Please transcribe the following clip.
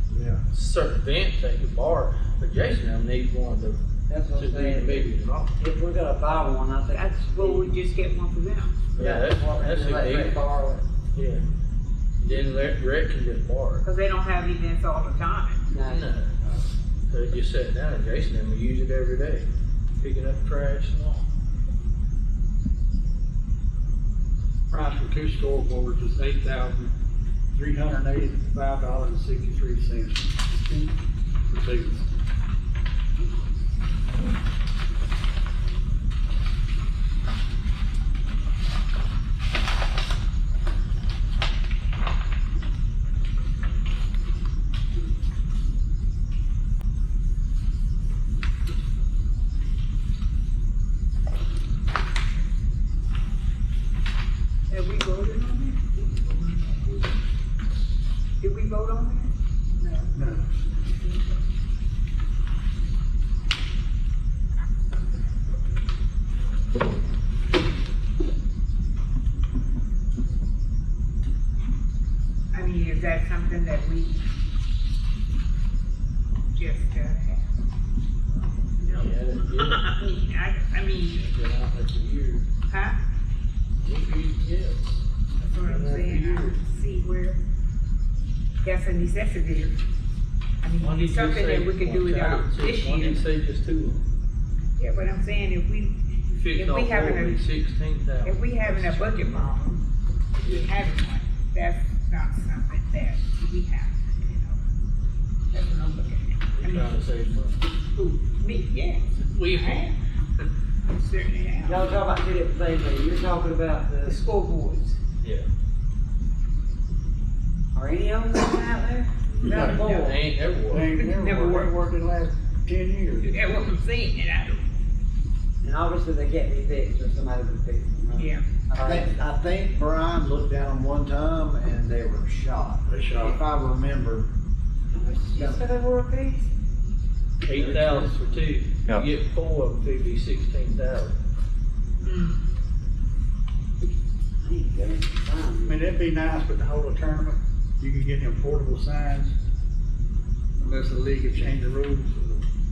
Yeah. certain event they can borrow, but Jason them needs one to, That's what to I'm read saying. meters and all. If we're gonna buy one, I think. That's, well, we just get one for them. Yeah, that's, that's Department, who let needs Brett it. borrow it. Yeah. Then let rec can just borrow. it. Because they don't have events all the time. No. No. So just sit down and Jason and we use it every day, picking up trash and all. Price for two scoreboards is eight thousand, three hundred and eighty-five dollars and sixty-three cents. For season. Have we voted on it? Did we vote on it? No. No. I mean, is that something that we just, uh, have? No. Yeah, that- yeah. I mean, I, I mean, Been out there for years. huh? Yeah. That's what I'm saying, I don't see where that's a necessity. I One mean, you it's just something say that we could one do without child, this One year. you say just two. Yeah, but I'm saying if we, Fifteen If we having a- forward, sixteen thousand. if we having a budget problem, we having one, that's not something that we have, you know. That's what I'm looking at. I We're trying mean, to save money. who, me, yeah, We, I am. I Certainly am. Y'all talking about two different things, there. you're talking about The the, school boards. yeah. are any of them going out there? No. Not They more. ain't never They worked. ain't never Never worked, they worked in the last ten years. That's what I'm saying, and I don't, And obviously they can't be fixed or somebody would fix them, right? Uh, yeah. I think, I think Brian looked down them one time and they were shot, They if I remember. You said they were a piece? Eight thousand for two. You Yeah. get four of them, it'd be sixteen thousand. Mm. I ain't gonna find I them. mean, it'd be nice, but the whole tournament, you could get them portable signs unless the league had changed the rules.